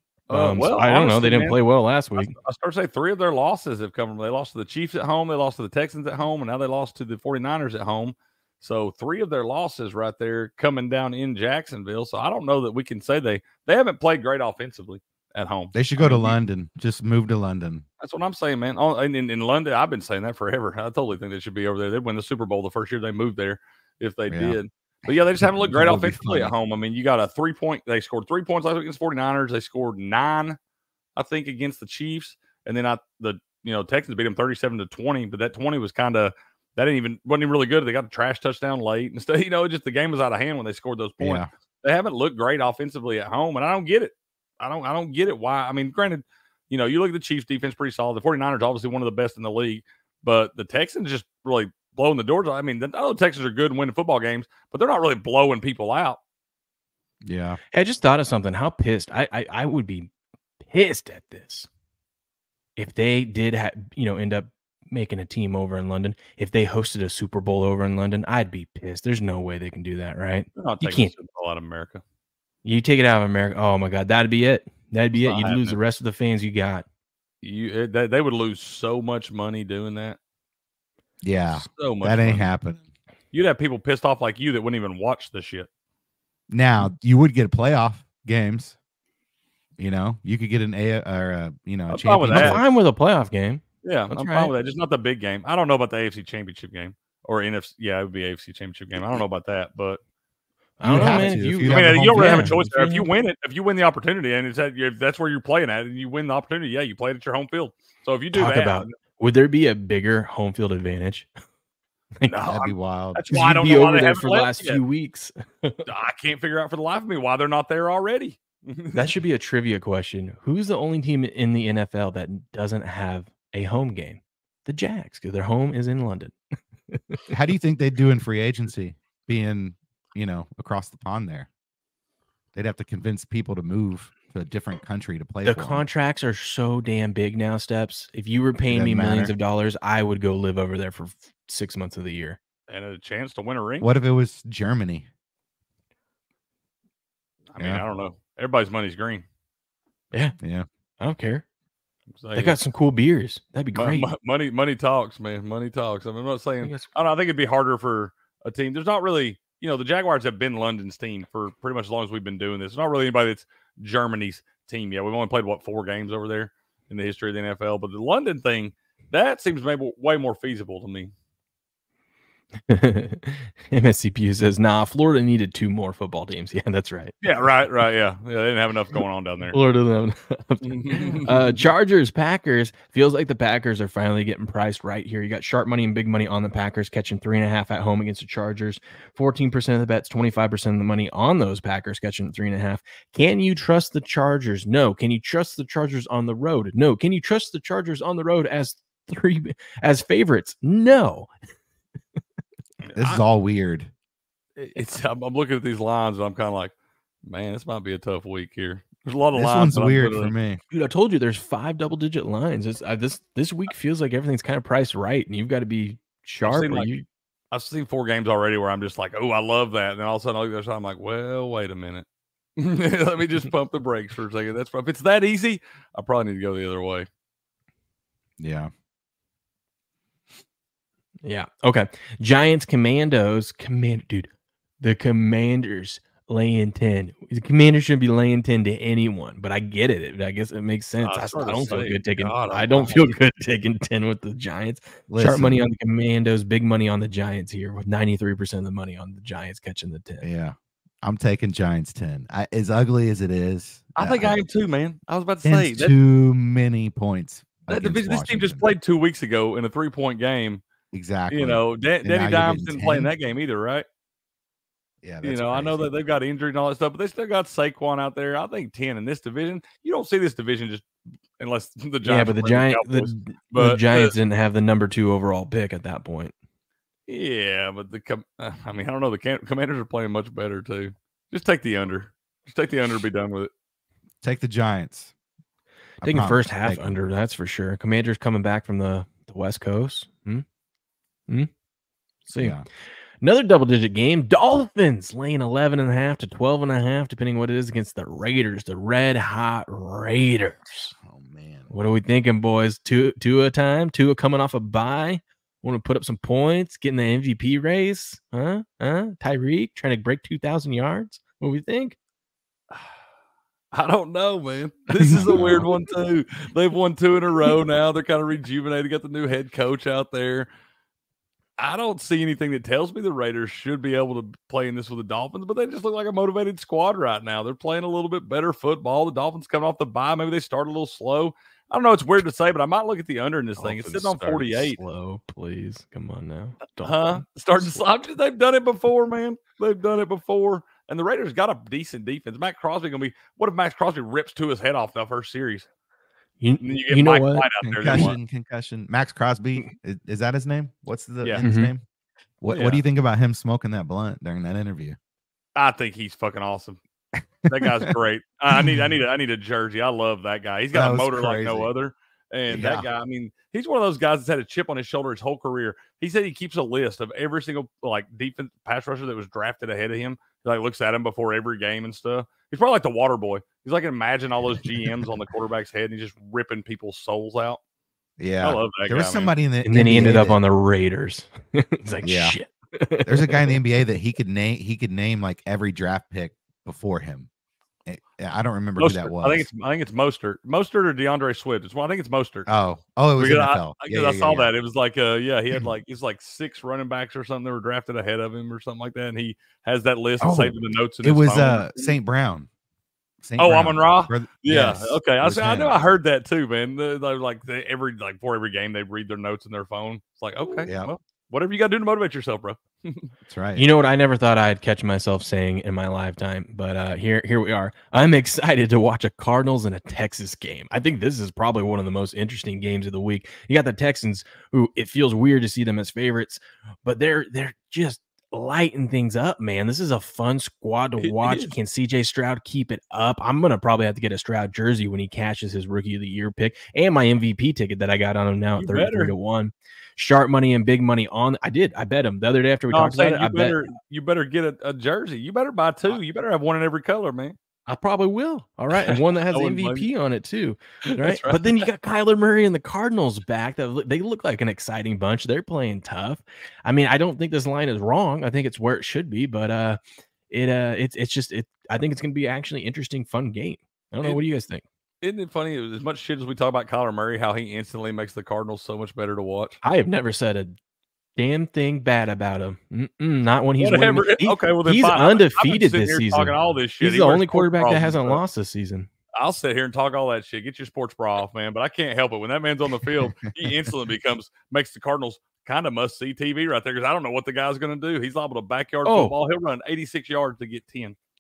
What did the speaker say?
Uh, um, well, I don't honestly, know. They didn't man, play well last week. I, I start to say three of their losses have come from they lost to the Chiefs at home, they lost to the Texans at home, and now they lost to the 49ers at home. So three of their losses right there coming down in Jacksonville. So I don't know that we can say they they haven't played great offensively at home. They should go I mean, to London. Just move to London. That's what I'm saying, man. Oh, in, in, London, I've been saying that forever. I totally think they should be over there. They'd win the Super Bowl the first year they moved there if they yeah. did. But yeah, they just haven't looked great offensively at home. I mean, you got a three point, they scored three points last week against 49ers. They scored nine, I think, against the Chiefs. And then I, the, you know, Texans beat them 37 to 20, but that 20 was kind of, that didn't even, wasn't even really good. They got a trash touchdown late and stuff. You know, just the game was out of hand when they scored those points. Yeah. they haven't looked great offensively at home, and I don't get it. I don't I don't get it why. I mean, granted, you know, you look at the Chiefs defense pretty solid. The 49ers obviously one of the best in the league, but the Texans just really blowing the doors. I mean, the, I know the Texans are good and winning football games, but they're not really blowing people out. Yeah. Hey, I just thought of something. How pissed I I, I would be pissed at this if they did have you know end up making a team over in London. If they hosted a Super Bowl over in London, I'd be pissed. There's no way they can do that, right? You can't- Super Bowl out of America. You take it out of America. Oh my God, that'd be it. That'd be It's it. You'd lose the rest of the fans you got. You eh, they, they would lose so much money doing that. Yeah. So much. That ain't money. happening. You'd have people pissed off like you that wouldn't even watch the shit. Now you would get playoff games. You know, you could get an A or a you know a I'm fine with I'm fine with a playoff game. Yeah, That's I'm right. fine with that. Just not the big game. I don't know about the AFC Championship game or NFC. Yeah, it would be AFC Championship game. I don't know about that, but I don't You'd know, have man. to If if you, you'd I mean, a you don't home really have a choice there. If you mm-hmm. win it, if you win the opportunity, and it's at, if that's where you're playing at, and you win the opportunity, yeah, you play it at your home field. So if you do talk that, about would there be a bigger home field advantage? no, That'd be wild. that's 'Cause why I you'd don't be know why over they there haven't for the last yet. few weeks. I can't figure out for the life of me why they're not there already. That should be a trivia question. Who's the only team in the NFL that doesn't have a home game? The Jags, because their home is in London. How do you think they'd do in free agency, being you know across the pond there? They'd have to convince people to move to a different country to play. The for 'em. contracts are so damn big now, Steps. If you were paying me doesn't millions of dollars, I would go live over there for six months of the year. and a chance to win a ring. What if it was Germany? I mean, Yeah. I don't know. Everybody's money's green. Yeah, yeah. I don't care. So, They got some cool beers. That'd be great. mo- money. Money talks, man. Money talks. I mean, I'm not saying got I don't know. I think it'd be harder for a team. There's not really, you know, the Jaguars have been London's team for pretty much as long as we've been doing this. There's not really anybody that's Germany's team yet. We've only played what four games over there in the history of the NFL. But the London thing, that seems maybe way more feasible to me. MSCPU says, nah, Florida needed two more football teams. Yeah, that's right. Yeah, right, right. Yeah, yeah. They didn't have enough going on down there. Florida. them. uh, Chargers, Packers. Feels like the Packers are finally getting priced right here. You got sharp money and big money on the Packers, catching three and a half at home against the Chargers. 14% of the bets, 25% of the money on those Packers, catching three and a half. Can you trust the Chargers? No. Can you trust the Chargers on the road? No. Can you trust the Chargers on the road as three as favorites? No. This is all weird. it's I'm, I'm looking at these lines and I'm kind of like, man, this might be a tough week here. There's a lot of This lines. one's weird for me. Dude, I told you there's five double digit lines. It's, uh, this this week feels like everything's kind of priced right, and you've got to be sharp. seen, or like, you, I've seen four games already where I'm just like, oh, I love that. And then all of a sudden I look at the side, I'm like, well, wait a minute. Let me just pump the brakes for a second. That's if it's that easy, I probably need to go the other way. Yeah, yeah. Okay. Giants, Commandos, command, dude. The Commanders laying ten. The Commanders shouldn't be laying ten to anyone, but I get it. I guess it makes sense. I I, I don't feel good taking. God I don't feel good taking ten with the Giants. Sharp Listen, money on the Commandos, big money on the Giants here, with ninety three percent of the money on the Giants catching the ten. Yeah, I'm taking Giants ten. I, as ugly as it is, I think I am too, man. I was about to say that, too many points. that division, this team just played two weeks ago in a three point game. Exactly. You know, Dan, Danny Dimes didn't play in that game either, right? yeah, you know, I know that they've got injury and all that stuff, but they still got Saquon out there. I think 10 in this division. You don't see this division just unless the Giants. Yeah, but the Giant the, the But the- Giants didn't have the number two overall pick at that point. Yeah, but the com- uh, I mean, I don't know. The Cam- Commanders are playing much better too. Just take the under. Just take the under. and Be done with it. Take the Giants. Taking first half under, that's for sure. Commanders coming back from the, the West Coast. Hmm? Hmm? See. Yeah. Another double digit game. Dolphins laying 11 and a half to 12 and a half, depending what it is against the Raiders, the red hot Raiders. Oh man. What are we thinking, boys? Two two a time, two coming off a bye. Want to put up some points, getting the MVP race, huh? Huh? Tyreek trying to break 2,000 yards. What do we think? I don't know, man. This is a weird one too. They've won two in a row now. They're kind of rejuvenated. Got the new head coach out there. I don't see anything that tells me the Raiders should be able to play in this with the Dolphins, but they just look like a motivated squad right now. They're playing a little bit better football. The Dolphins coming off the bye. Maybe they start a little slow. I don't know. It's weird to say, but I might look at the under in this thing. It's sitting on 48. Slow, please. Come on now. Huh? Starting to slide. They've done it before, man. They've done it before. and the Raiders got a decent defense. Maxx Crosby gonna be. What if Maxx Crosby rips to his head off the first series? You, you get you know Mike what? White out there. Concussion, concussion. Maxx Crosby is, is that his name? What's the Yeah. his Mhm. name? What What do you think about him smoking that blunt during that interview? I think he's fucking awesome. That guy's great. I I need, I need, a, I need a jersey. I love that guy. He's got That a was motor like no other. And Yeah. that guy, I mean, he's one of those guys that's had a chip on his shoulder his whole career. He said he keeps a list of every single like defense pass rusher that was drafted ahead of him. He like looks at him before every game and stuff. He's probably like the water boy. He's like imagine all those GMs on the quarterback's head and he's just ripping people's souls out. Yeah, I love that there guy. was man. somebody in the And then he ended up that- on the Raiders. it's like Yeah. shit. There's a guy in the NBA that he could name. He could name like every draft pick before him. Eh, I don't remember who that was. I think it's I think it's Mostert. Mostert or D'Andre Swift. It's one. I think it's Mostert. oh, oh, it was Because I, NFL. I, Yeah, 'cause I yeah, saw yeah, that. It was like, uh, yeah, he had like it's like six running backs or something that were drafted ahead of him or something like that, and he has that list Oh, saved in the notes. In It was phone. uh St. Brown. St. Oh, Brown. Amon Ra? Brother- yeah, yes, okay. I I know. I heard that too, man. The, the- like the, every like for every game they read their notes in their phone. It's like okay, Yeah. well, whatever you got to do to motivate yourself, bro. That's right. You know what? I never thought I'd catch myself saying in my lifetime, but uh, here, here we are. I'm excited to watch a Cardinals and a Texas game. I think this is probably one of the most interesting games of the week. You got the Texans, who it feels weird to see them as favorites, but they're they're just lighting things up, man. This is a fun squad to watch. Can CJ Stroud keep it up? I'm gonna probably have to get a Stroud jersey when he cashes his Rookie of the Year pick and my MVP ticket that I got on him now at You 33 better. to one. Sharp money and big money on. I did. I bet him the other day after we No, talked about it. you I bet better you better get a, a jersey. You better buy two. You better have one in every color, man. I probably will. All right, and one that has MVP on it too, right? That's But then you got Kyler Murray and the Cardinals back. That they look like an exciting bunch. They're playing tough. I mean, I don't think this line is wrong. I think it's where it should be. But uh, it uh, it's it's just it. I think it's going to be actually interesting, fun game. I don't know. It- What do you guys think? Isn't it funny? As much shit as we talk about Kyler Murray, how he instantly makes the Cardinals so much better to watch. I have never said a damn thing bad about him. Mm-mm, not when he's Whatever. winning. He- okay, well then he's fine. I've been- I've been undefeated this season. Talking all this shit. He's He the only quarterback that hasn't stuff. lost this season. I'll sit here and talk all that shit. Get your sports bra off, man. But I can't help it when that man's on the field. he instantly becomes makes the Cardinals kind of must see TV right there because I don't know what the guy's going to do. He's liable to backyard Oh. football. He'll run 86 yards to get 10.